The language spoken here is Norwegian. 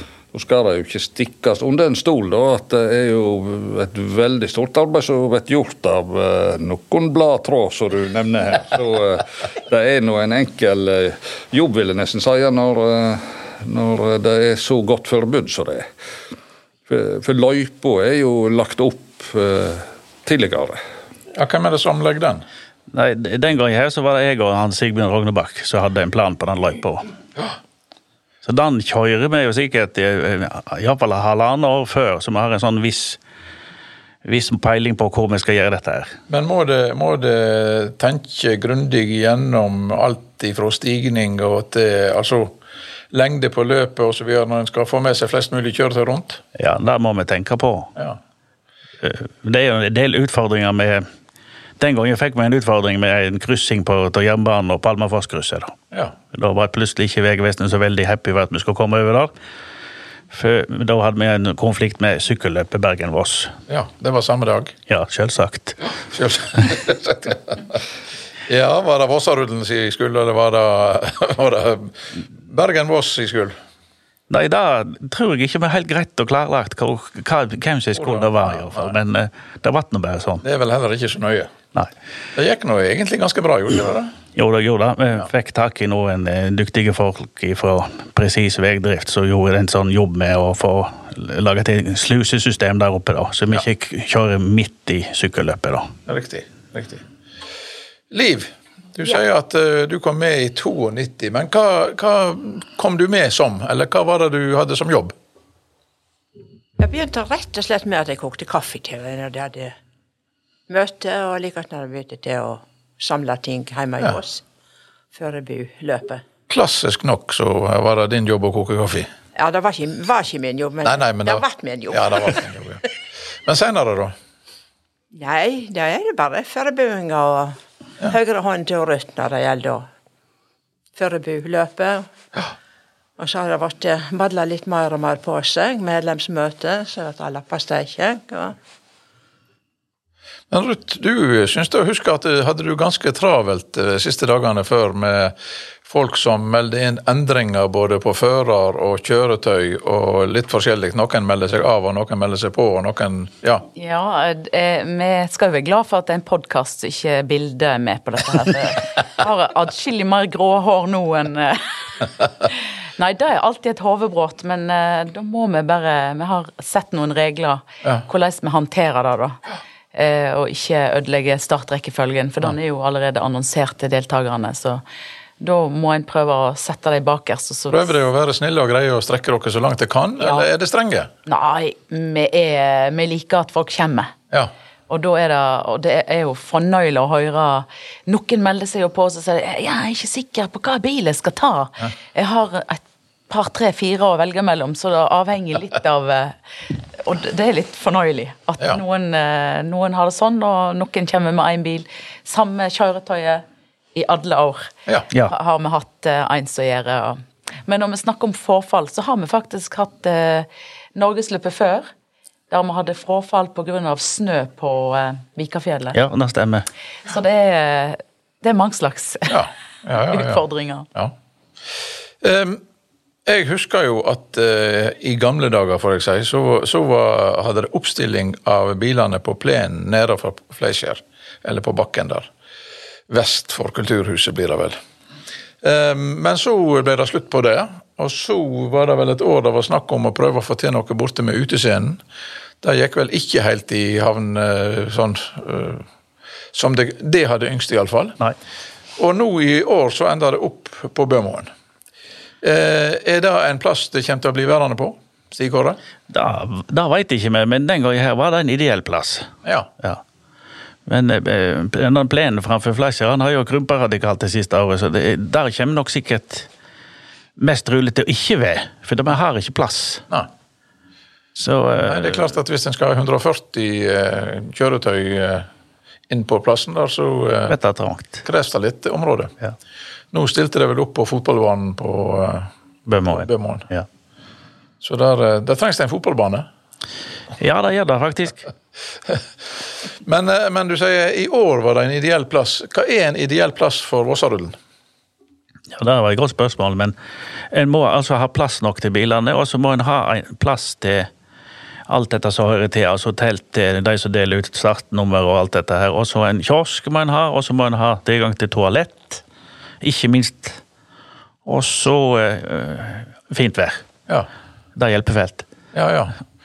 Så skal det jo ikke stikkes under en stol da, at det er jo et veldig stort arbeid som blir gjort av eh, noen blad tråd, som du nevner her. Så eh, det er nå en enkel eh, jobb, vil jeg nesten si, når, eh, når det er så godt forbud som det er. For, Eh, for løypa er jo lagt opp eh, tidligere. Ja, hvem er det som legger den? Nei, d- Den gangen her så var det jeg og han Sigbjørn Rognebakk som hadde en plan på den løypa. Så den kjører vi jo sikkert eh, iallfall halvannet år før, så vi har en sånn viss, viss peiling på hvor vi skal gjøre dette her. Men må det, må det tenke grundig gjennom alt ifra stigning og til altså, lengde på løpet osv. når en skal få med seg flest mulig kjøretøy rundt? Ja, Det må vi tenke på. Ja. Det er jo en del utfordringer med Den gangen fikk vi en utfordring med en kryssing på av jernbanen og Palmafosskrysset. da. ja. Da var plutselig ikke Vegvesenet så veldig happy for at vi skulle komme over der. For da hadde vi en konflikt med sykkelløpet Bergen-Voss. Ja, det var samme dag. Ja, selvsagt. Selvsagt. ja, var det Vossarudden sin skyld, eller var det, var det Bergen-Voss sin skyld? Nei, det tror jeg ikke vi er helt greit og klarlagt hva, hva, hvem som skulle det være, i hvert fall. Men eh, det ble nå bare sånn. Det er vel heller ikke så nøye. Nei. Det gikk nå egentlig ganske bra, gjorde det ikke det? Jo da, jo da. Vi fikk tak i noen eh, dyktige folk fra Presis Vegdrift som gjorde en sånn jobb med å få laget et slusesystem der oppe, da. Så vi ikke k- kjører midt i sykkelløpet, da. Riktig. riktig. Liv, du sier at eh, du kom med i 92, men hva, hva kom du med som? Eller hva var det du hadde som jobb? Jeg begynte rett og slett med at jeg kokte kaffe til henne når de hadde møte, og likevel når jeg begynte til å samle ting hjemme i Ja. oss før jeg bu løpet. Klassisk nok så var det din jobb å koke kaffe. Ja, det var ikke, var ikke min jobb, men, Nei, nei, men det da- har vært min jobb. Ja, det var din jobb, ja. Men senere, da? Nei, det er det bare forberedelser og høyre hånd til Ruth når det gjelder å forberede løpet. Og så har det vært eh, madla litt mer og mer på seg. Medlemsmøte, så at alle passer ikke. Og Men Ruth, du syns å huske at eh, hadde du ganske travelt eh, de siste dagene før med folk som meldte inn endringer både på fører og kjøretøy og litt forskjellig. Noen melder seg av, og noen melder seg på, og noen Ja. Ja, eh, vi skal jo være glad for at det er en podkast som ikke bildet er med på dette. her. Jeg har adskillig mer grå hår nå enn eh. Nei, det er alltid et hodebrot, men eh, da må vi bare Vi har sett noen regler Ja. hvordan vi håndterer det, da. Eh, Og ikke ødelegge startrekkefølgen, for den er jo allerede annonsert til deltakerne. Så da må en prøve å sette dem bakerst. og så- Prøver dere å være snille og greie og strekke dere så langt dere kan, Ja. eller er det strenge? Nei, vi, er, vi liker at folk kommer. Ja. Og, da er det, og det er jo fornøyelig å høre Noen melder seg jo på og så sier de, jeg er ikke sikker på hva bil jeg skal ta. Jeg har et par, tre, fire å velge mellom, så det avhenger litt av eh, Og det- det er litt fornøyelig at Ja. noen, eh, noen har det sånn, og noen kommer med én bil. Samme kjøretøyet i alle år Ja. Ja. Ha- har vi hatt eh, en som gjør det. og- Men når vi snakker om forfall, så har vi faktisk hatt eh, Norgesløpet før. Der vi hadde frafall pga. snø på eh, Vikafjellet. Ja, det stemmer. Så det er, det er mange slags Ja. Ja, ja, ja. utfordringer. Ja. Ehm, jeg husker jo at eh, i gamle dager, får jeg si, så, så var, hadde det oppstilling av bilene på plenen nede fra Fleischer, eller på bakken der. Vest for Kulturhuset, blir det vel. Ehm, men så ble det slutt på det, og så var det vel et år det var snakk om å prøve å få til noe borte med utescenen. Det gikk vel ikke helt i havn eh, sånn eh, som det, det hadde yngst, iallfall. Nei. Og nå i år så enda det opp på Bømoen. Eh, er det en plass det kommer til å bli værende på? Stig Kåre? Det veit ikke vi, men den gangen her var det en ideell plass. Ja. Ja. Men eh, den plenen framfor Fleischer han har jo krympa radikalt det siste året, så det, der kommer nok sikkert mest rolig til å ikke være. For vi har ikke plass. Nei. Så eh, Nei, det er klart at hvis en skal ha 140 eh, kjøretøy eh, inn på plassen der, så eh, dette er trangt. kreves det litt område. Ja. Nå stilte de vel opp på fotballbanen på eh, Bømoen. Bømoen. Ja. Så der, eh, der trengs det en fotballbane. ja, det gjør det faktisk. Men, eh, men du sier i år var det en ideell plass. Hva er en ideell plass for Vossarullen? Ja, det var et godt spørsmål, men en må altså ha plass nok til bilene, og så må en ha en plass til alt dette som hører til, altså telt til de som deler ut startnummer og alt dette her. Og så en kiosk må en ha, og så må en ha tilgang til toalett, ikke minst. Og så eh, fint vær. Ja. Det hjelper fælt. ja, ja.